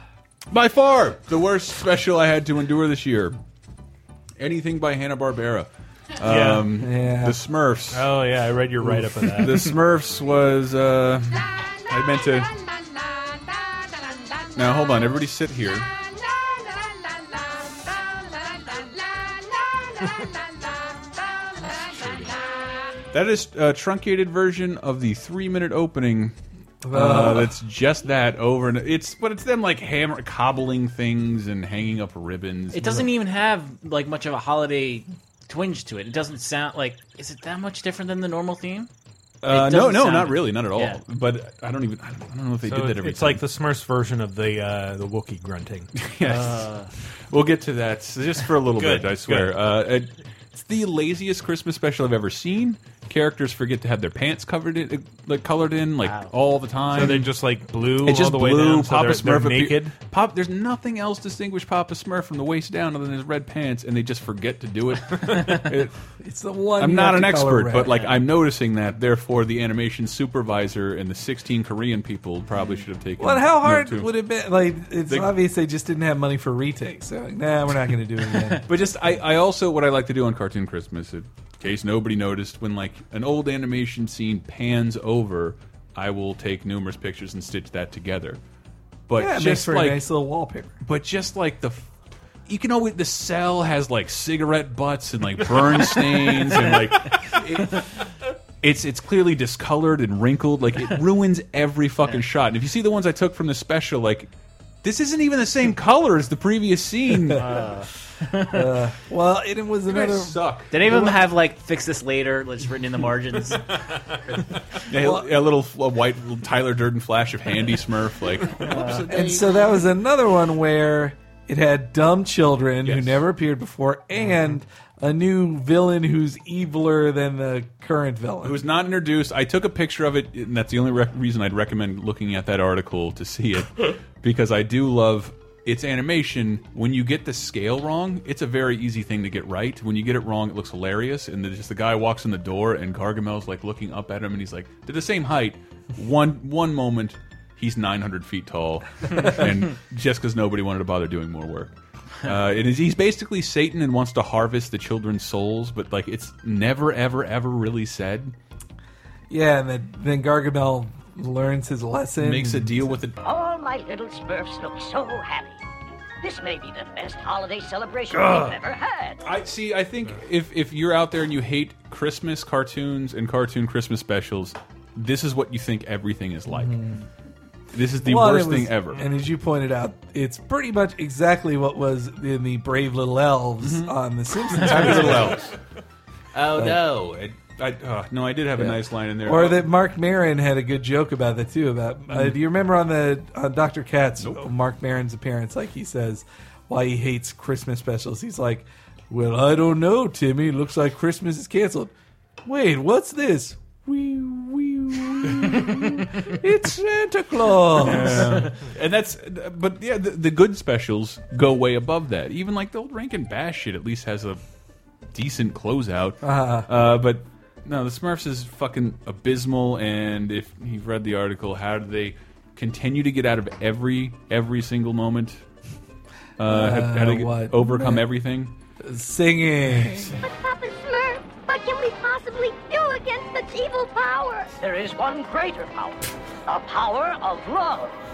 by far the worst special I had to endure this year. Anything by Hanna Barbera. Yeah. Um, Yeah. The Smurfs. Oh, yeah, I read your write up of that. the Smurfs was. Uh, I meant to. Now hold on, everybody, sit here. That is a truncated version of the three-minute opening. Uh, Ugh. that's just that over and it's but it's them like hammer cobbling things and hanging up ribbons. It doesn't even have like much of a holiday twinge to it. It doesn't sound like. Is it that much different than the normal theme? Uh, It no, doesn't no, sound not it. really, not at all. Yeah. Oh, But I don't even I don't, I don't know if they So did that every it's time. like the Smurfs version of the uh, the Wookiee grunting. Yes. Uh, we'll get to that s- just for a little Good, bit, I swear. good. Uh, it- it's the laziest Christmas special I've ever seen. Characters forget to have their pants covered in, uh, like colored in like all the time. So they're just like blue It's just all the way blue, down. so Papa they're, they're Smurf appear- naked. Pop, there's nothing else distinguish Papa Smurf from the waist down other than his red pants, and they just forget to do it. It- It's the one. I'm you not an have to color expert, red. but like I'm noticing that. Therefore, the animation supervisor and the 16 Korean people probably should have taken. Well, how note, hard too. would it be? Like, it's They- obvious they just didn't have money for retakes. So, like, nah, we're not going to do it again. But just I, I also what I like to do on Cartoon Christmas, in case nobody noticed, when like an old animation scene pans over, I will take numerous pictures and stitch that together. But Yeah, it just makes for a like nice little wallpaper. But just like the, f- you can always the cell has like cigarette butts and like burn stains and like. it- it's it's clearly discolored and wrinkled. Like it ruins every fucking shot. And if you see the ones I took from the special, like this isn't even the same color as the previous scene. Uh, well, it was You guys another suck. Did any of them have like "fix this later" like, just written in the margins? Yeah, a little f- a white Tyler Durden flash of Handy Smurf, like. uh, Uh, and so that was another one where it had dumb children who never appeared before Uh-huh. and a new villain who's eviler than the current villain. It was not introduced. I took a picture of it, and that's the only rec reason I'd recommend looking at that article to see it, because I do love its animation. When you get the scale wrong, it's a very easy thing to get right. When you get it wrong, it looks hilarious. And then just the guy walks in the door, and Gargamel's like looking up at him, and he's like, "They're the same height." One one moment, he's 900 feet tall, and just because nobody wanted to bother doing more work. Uh, it is, he's basically Satan and wants to harvest the children's souls, but like it's never, ever, ever really said. Yeah, and then, then Gargamel learns his lesson. Makes a deal with it. All my little Smurfs look so happy. This may be the best holiday celebration Ugh. we've ever had. I see. I think if if you're out there and you hate Christmas cartoons and cartoon Christmas specials, this is what you think everything is like. This is the Hmm. Mm. Well, worst it was- thing ever. And as you pointed out, it's pretty much exactly what was in the Brave Little Elves on The Simpsons. Happy Mm-hmm. little elves. Oh, no. I, I, uh, no, I did have a Yeah. nice line in there. Or that Mark Maron had a good joke about that too. About uh, Mhm. do you remember on the on Doctor Katz uh, Mark Maron's appearance? Like he says why he hates Christmas specials. He's like, "Well, I don't know, Timmy. Looks like Christmas is canceled." Wait, what's this? Wee, wee, wee. it's Santa Claus. Yeah. and that's, but yeah, the, the good specials go way above that. Even like the old Rankin Bass shit at least has a decent closeout. Uh-huh. Uh, but no, the Smurfs is fucking abysmal. And if you've read the article, how do they continue to get out of every every single moment? Uh, how, how do they Uh, what? overcome Man. everything? Singing. Papa Smurf, what can we possibly do against such evil power? There is one greater power, the power of love.